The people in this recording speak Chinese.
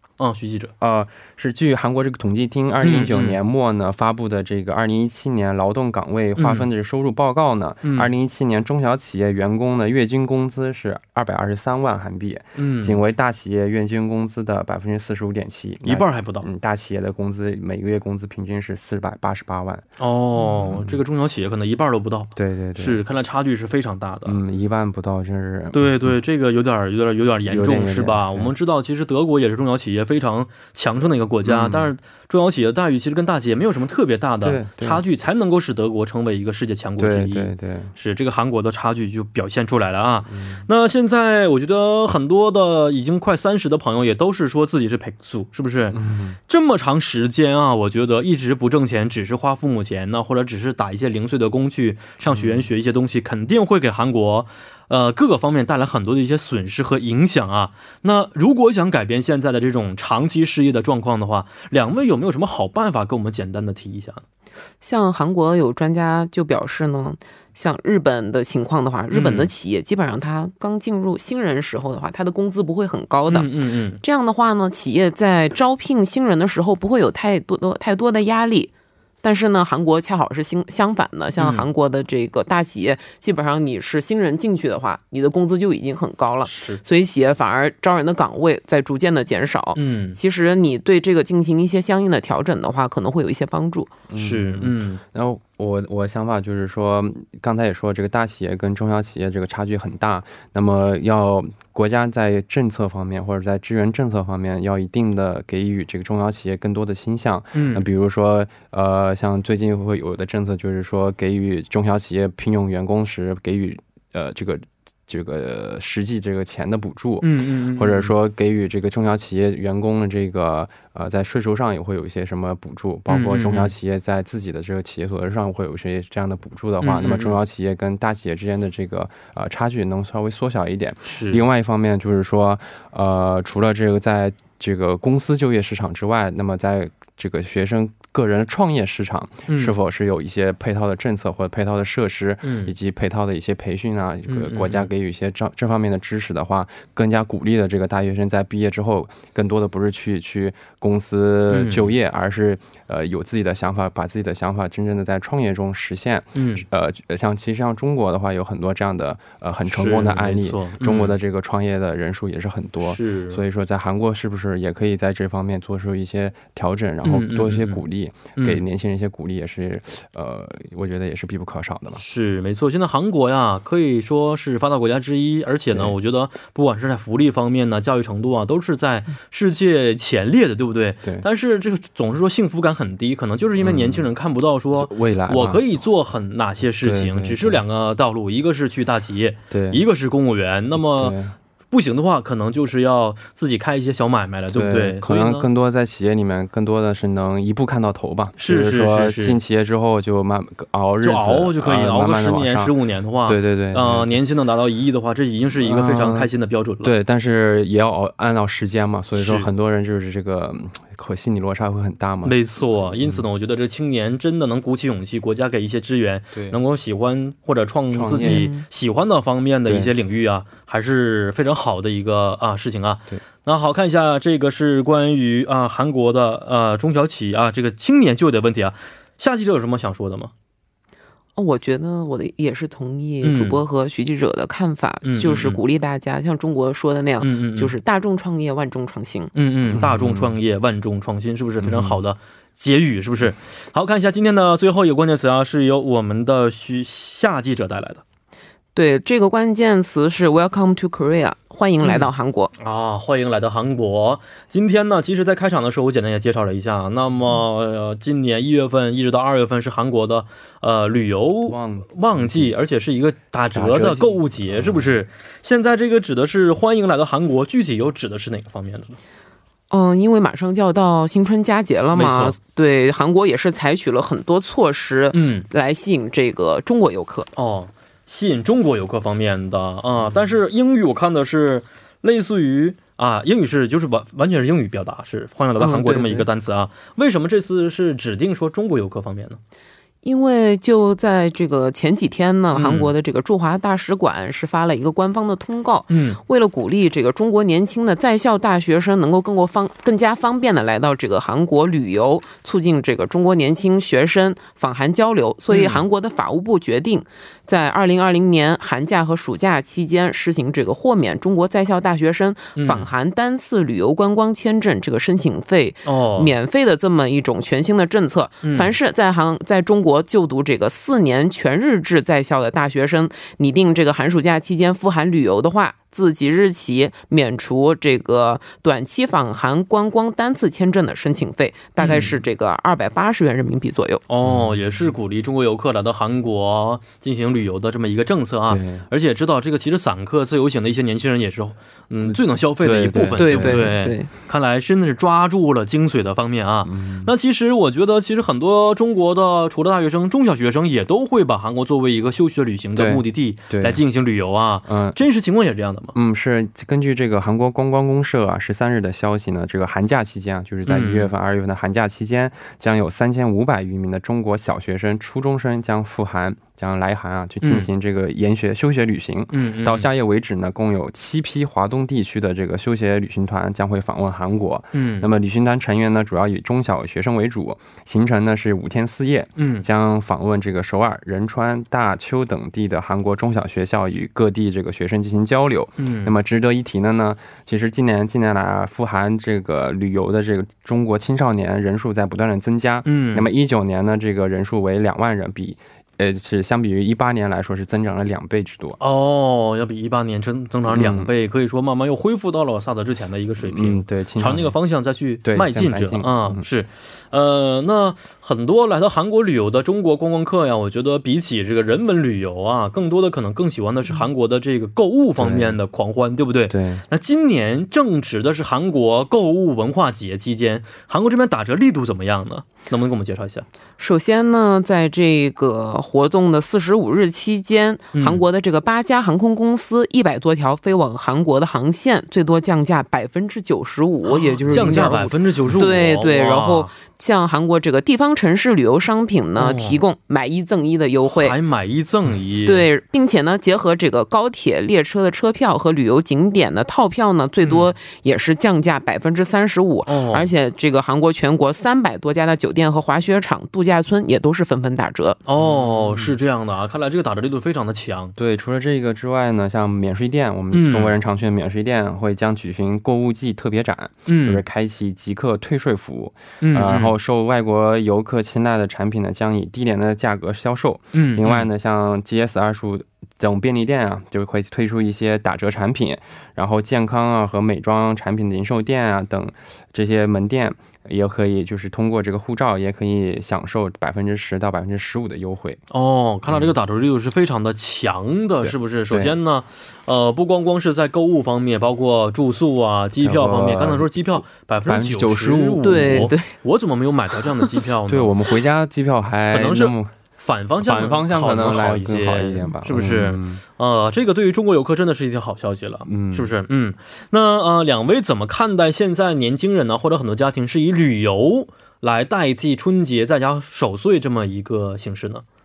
嗯，徐记者，呃，是据韩国这个统计厅二零一九嗯年末呢、发布的这个二零一七年劳动岗位划分的这个收入报告呢嗯，二零一七年中小企业员工的月均工资是二百二十三万韩币，嗯，仅为大企业月均工资的百分之四十五点七，一半还不到嗯，大企业的工资每个月工资平均是四百八十八万。哦、这个中小企业可能一半都不到，对嗯对对，，是，看来差距是非常大的。啊嗯，一万不到，真是。对对，这个有点儿有点儿有点儿严嗯有重点有点嗯是吧？是我们知道，其实德国也是中小企业非常强盛的一个国家，嗯但是中小企业的待遇其实跟大企业没有什么特别大的对对差距，才能够使德国成为一个世界强国之对一。对对，是这个韩国的差距就表现出来了啊。那现在我觉得很多的已经快三十的朋友也都是说自己是陪宿，是不是？这么长时间啊，我觉得一直不挣钱，只是花父母钱呢，或者只是打一些零碎的工去上学员学一些东西，肯定会给韩国。呃各个方面带来很多的一些损失和影响啊。那如果想改变现在的这种长期失业的状况的话，两位有没有什么好办法跟我们简单的提一下呢？像韩国有专家就表示呢，像日本的情况的话，日本的企业基本上它刚进入新人时候的话，它的工资不会很高的。嗯嗯这样的话呢，企业在招聘新人的时候不会有太多的太多的压力。但是呢，韩国恰好是相相反的，像嗯韩国的这个大企业，基本上你是新人进去的话，你的工资就已经很高嗯，了，是，所以企业反而招人的岗位在逐渐的减少。嗯其实你对这个进行一些相应的调整的话，可能会有一些帮助。是，嗯然后我我想法就是说，刚才也说这个大企业跟中小企业这个差距很大，那么要国家在政策方面或者在支援政策方面要一定的给予这个中小企业更多的倾向。那嗯比如说，呃，像最近会有的政策就是说，给予中小企业聘用员工时给予呃这个这个实际这个钱的补助。嗯嗯，或者说给予这个中小企业员工的这个呃，在税收上也会有一些什么补助，包括嗯中小企业在自己的这个企业所得上会有一些这样的补助的话，嗯嗯那么嗯中小企业跟大企业之间的这个呃差距能稍微缩小一点。是，另外一方面就是说，呃，除了这个在这个公司就业市场之外，那么在这个学生个人创业市场嗯是否是有一些配套的政策或者配套的设施，嗯以及配套的一些培训啊，这嗯个嗯国家嗯给予一些这这方面的支持的话，更加鼓励的这个大学生在毕业之后，更多的不是去去公司嗯就业，而是呃有自己的想法，把自己的想法真正的在创业中实现。嗯呃，像其实像中国的话，有很多这样的呃很成功的是案没例错，中国的嗯这个创业的人数也是很多。是，所以说，在韩国是不是也可以在这方面做出一些调整，然后嗯嗯多一些嗯嗯鼓励，嗯给年轻人一些鼓励，也是，呃，我觉得也是必不可少的吧。是没错，现在韩国呀，可以说是发达国家之一，而且呢，对我觉得不管是在福利方面呢，教育程度啊，都是在世界前列的，对不对？对但是这个总是说幸福感很低，可能就是因为年轻人看不到说。未来嘛，我可以做很哪些事对对情？对只是两个道路，一个是去大企业，对一个是公务员。那么对不行的话，可能就是要自己开一些小买卖了，对不对？可所以能呢，更多在企业里面，更多的是能一步看到头吧。是就是说是是进企业之后就慢熬日子，就熬就可以呃熬慢个十慢地往年、上十五年的话，对对对，呃，对年薪能达到一亿的话，这已经是一个非常嗯开心的标准了。对，但是也要熬按照时间嘛，所以说是很多人就是这个嗯和心理落差会很大嘛。没错，因此呢，我觉得这青年真的能鼓起勇气，国家给一些支援，对能够喜欢或者创创业自己喜欢的方面的对一些领域啊，还是非常好的一个啊事情啊对。那好看一下，这个是关于啊韩国的呃中小企业啊这个青年就业的问题啊。夏记者有什么想说的吗？哦，我觉得我的也是同意嗯主播和徐记者的看法，嗯嗯就是嗯鼓励大家像中国说的那样，嗯嗯，嗯就是大众创业，万众创新。嗯嗯，大众创业，万众创新，是不是非常好的结语？是不是？好看一下今天的最后一个关键词啊，是由我们的徐夏记者带来的对，这个关键词是 Welcome to Korea，欢迎来到韩国。啊，欢迎来到韩国。今天呢，其实，在开场的时候，我简单也介绍了一下。那么，呃，今年一月份一直到二月份是韩国的呃旅游忘了旺季，而且是一个嗯打折嗯打的折季购物节，是不是？现在这个指的是欢迎来到韩国，具体又指的是哪个方面的呢？嗯，因为马上就要到新春佳节了没嘛错，对，韩国也是采取了很多措施嗯，来吸引这个中国游客。哦，吸引中国游客方面的啊，嗯但是英语我看的是类似于啊，英语是就是完完全是英语表达，是欢迎来到嗯韩国这对么一个对单词啊。为什么这次是指定说中国游客方面呢？因为就在这个前几天呢，嗯韩国的这个驻华大使馆是发了一个官方的通告，嗯，为了鼓励这个中国年轻的在校大学生能够更过方更加方便的来到这个韩国旅游，促进这个中国年轻学生访韩交流，所以嗯韩国的法务部决定在二零二零年寒假和暑假期间实行这个豁免中国在校大学生访韩单次旅游观光签证这个申请费哦，免费的这么一种全新的政策。凡是在韩在中国就读这个四年全日制在校的大学生，拟定这个寒暑假期间赴韩旅游的话，自即日起免除这个短期访韩观光单次签证的申请费，大概是这个二百八十元人民币左右。哦，也是鼓励中国游客来到韩国进行旅游的这么一个政策啊。对而且也知道这个，其实散客、自由行的一些年轻人也是，嗯，最能消费的一部分。对不对对，看来真的是抓住了精髓的方面啊。嗯那其实我觉得，其实很多中国的除了大学生，中小学生也都会把韩国作为一个休学旅行的对目的地对来进行旅游啊。嗯真实情况也是这样的吗？嗯，是根据这个韩国观光公社啊十三日的消息呢，这个寒假期间啊，就是在嗯一月份、二月份的寒假期间，将有三千五百余名的中国小学生、初中生将赴韩，将来韩啊去进行这个研学、休学旅行。嗯，嗯到，下月为止呢，共有七批华东地区的这个休学旅行团将会访问韩国。嗯，那么旅行团成员呢，主要以中小学生为主，行程呢是五天四夜，嗯，将访问这个首尔、仁川、大邱等地的韩国中小学校，与各地这个学生进行交流。嗯，那么值得一提的呢，其实近年近年来啊，富含这个旅游的这个中国青少年人数在不断的增加。嗯，那么一九年呢，这个人数为两万人，比呃是相比于一八年来说是增长了两倍之多。哦，要比一八年增增长两嗯倍、可以说慢慢又恢复到了萨德之前的一个水平。嗯，对，青朝少那年个方向再去对迈进再着迈进啊、嗯是，呃，那很多来到韩国旅游的中国观光客呀，我觉得比起这个人文旅游啊，更多的可能更喜欢的是韩国的这个购物方面的狂欢，对不对？对。那今年正值的是韩国购物文化节期间，韩国这边打折力度怎么样呢？能不能给我们介绍一下？首先呢，在这个活动的四十五日期间，嗯韩国的这个八家航空公司一百多条飞往韩国的航线，最多降价百分之九十五，也就是啊降价0.5%百分之九十五，对对，哇然后向韩国这个地方城市旅游商品呢、哦提供买一赠一的优惠。还买一赠一，，对，并且呢，结合这个高铁列车的车票和旅游景点的套票呢，最嗯多也是降价百分之三十五。哦而且这个韩国全国三百多家的酒店和滑雪场、度假村也都是纷纷打折。哦，是这样的啊，看来这个打折力度非常的强。对，除了这个之外呢，像免税店，我嗯们中国人常去的免税店会将举行购物季特别展，就是嗯开启即刻退税服务。嗯，呃然后受外国游客青睐的产品呢，将以低廉的价格销售。嗯，另外呢，像 GS 二十五等便利店啊，就会推出一些打折产品。然后健康啊和美妆产品的零售店啊等这些门店，也可以就是通过这个护照，也可以享受百分之十到百分之十五的优惠。哦，看来这个打折力度是非常的强的，嗯对是不是？首先呢，呃，不光光是在购物方面，包括住宿啊、机票方面。包括刚才说机票百分之十95%对对，我怎么没有买到这样的机票呢？ 对我们回家机票还可能是那么反方向反方向好可能好来一些，更好一点吧，是不是？嗯呃，这个对于中国游客真的是一条好消息了，嗯是不是？嗯，那呃，两位怎么看待现在年轻人呢，或者很多家庭是以旅游来代替春节在家守岁这么一个形式呢？